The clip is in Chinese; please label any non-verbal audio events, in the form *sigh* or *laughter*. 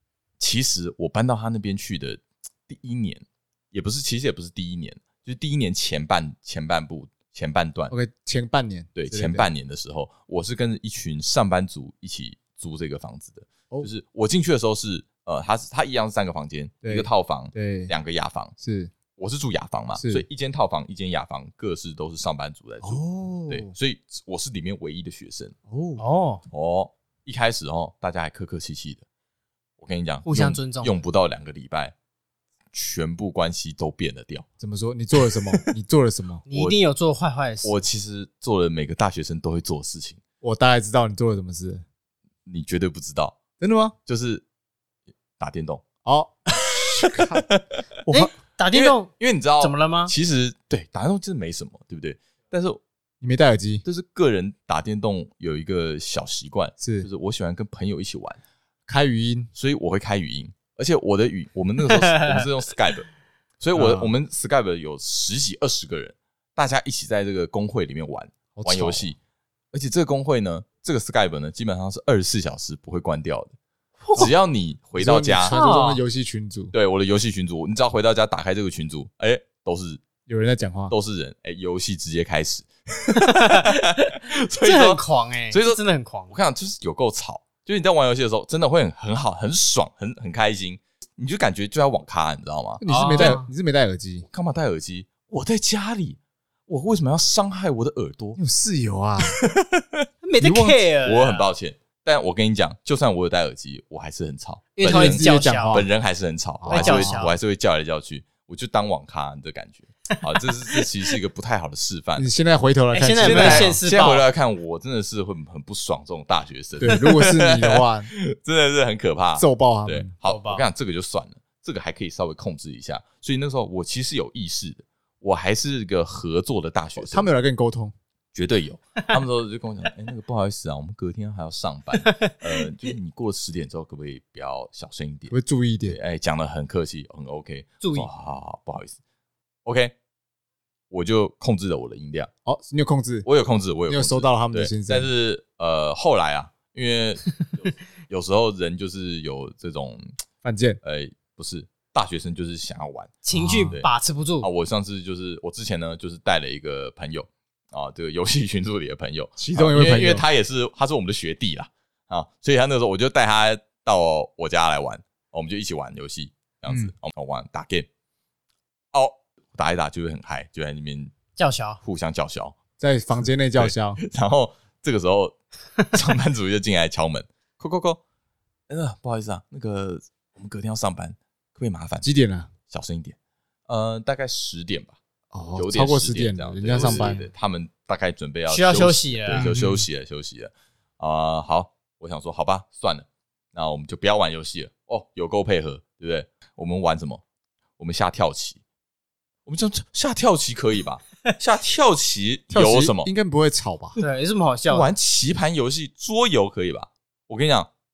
其实我搬到他那边去的第一年，也不是，其实也不是第一年，就是第一年前半前半部前半段， OK，前半年对，之类的前半年的时候，我是跟着一群上班族一起租这个房子的。哦就是我进去的时候是，呃，它是它一样是三个房间，对一个套房，对两个雅房。是我是住雅房嘛，是所以一间套房，一间雅房，各是都是上班族在住。哦对，所以我是里面唯一的学生。哦哦，哦，一开始哦，大家还客客气气的。我跟你讲，互相用尊重用不到两个礼拜，全部关系都变了调。怎么说？你做 *laughs* 了什么？你做了什么？你一定有做坏坏的事。我其实做了每个大学生都会做的事情，我大概知道你做了什么事，你绝对不知道，真的吗？就是打电动。好，我哎，打电动因为你知道怎么了吗？其实对打电动真的没什么，对不对？但是你没戴耳机，就是个人打电动有一个小习惯，是就是我喜欢跟朋友一起玩，开语音所以我会开语音，而且我的语我们那个时候是我们 *laughs* 是用 Skype，所以我、嗯啊我们 Skype 有十几二十个人，大家一起在这个工会里面玩好玩吵哦游戏，而且这个工会呢，这个 Skype 呢基本上是二十四小时不会关掉的，只要你回到你家说，你传说中的游戏群组，对我的游戏群组，你只要回到家打开这个群组，哎、都是有人在讲话，都是人，哎、游戏直接开始。 *laughs* 所以这说很，狂哎，所以说这真的很狂我。看就是有够吵，就是你在玩游戏的时候，真的会很很好，很爽，很很开心，你就感觉就在网咖，你知道吗？你是没戴哦，你是没戴耳机，干嘛戴耳机？我在家里，我为什么要伤害我的耳朵你？有室友 *laughs* 啊？没得你忘记 care，啊我很抱歉，但我跟你讲，就算我有戴耳机，我还是很吵，因为本他会人一直叫讲嚣话，本人还是很吵，我哦会还是会叫嚣我还是会叫来叫去，我就当网咖的感 *laughs* 觉。好，这是这其实是一个不太好的示范你。现在回头来看，哎现在有现没有在现世现在报回来看，我真的是会很不爽这种大学生，对，如果是你的话， *laughs* 真的是很可怕。揍爆他对们，，好，好我吧跟你讲，这个就算了，这个还可以稍微控制一下。所以那时候我其实有意识的，我还是个合作的大学生，他们有来跟你沟通，绝对有。他们说就跟我讲，哎、那个不好意思啊，我们隔天还要上班，呃，就是你过了十点之后，可不可以不要小声一点？会注意一对点。哎、讲的很客气，很 OK。注意我说好好好，不好意思，OK，我就控制了我的音量，哦，你有控制，我有控制，我有控你有制收到他们对的心，声，但是呃，后来啊，因为有有 *laughs* 时候人就是有这种犯贱呃，不是大学生就是想要玩情绪把持不住啊。。我上次就是我之前呢，就是带了一个朋友啊，这个游戏群组里的朋友，其中一位啊因为朋友因为他也是他是我们的学弟啦啊，所以他那时候我就带他到我家来玩，我们就一起玩游戏这样子嗯，我们玩打 game，哦，打一打就会很嗨，就在那边叫 *laughs* 嚣，互相叫嚣，在房间内叫嚣，然后这个时候 *laughs* 上班族就进来敲门，扣扣扣，那个不好意思啊，那个我们隔天要上班，可不可以麻烦几点了？小声一点，呃，大概十点吧，哦九，点超过10十点这样了，子，人家上班对，对对他们大概准备要需要休休息了嗯对，就休息了，休息了啊、好，我想说，好吧，算了，那我们就不要玩游戏了。哦，有够配合，对不对？我们玩什么？我们下跳棋，我们就下跳棋可以吧？下跳棋 *laughs* 跳棋有什么？应该不会吵吧？对，有什么好笑的？玩棋盘游戏、桌游可以吧？我跟你讲，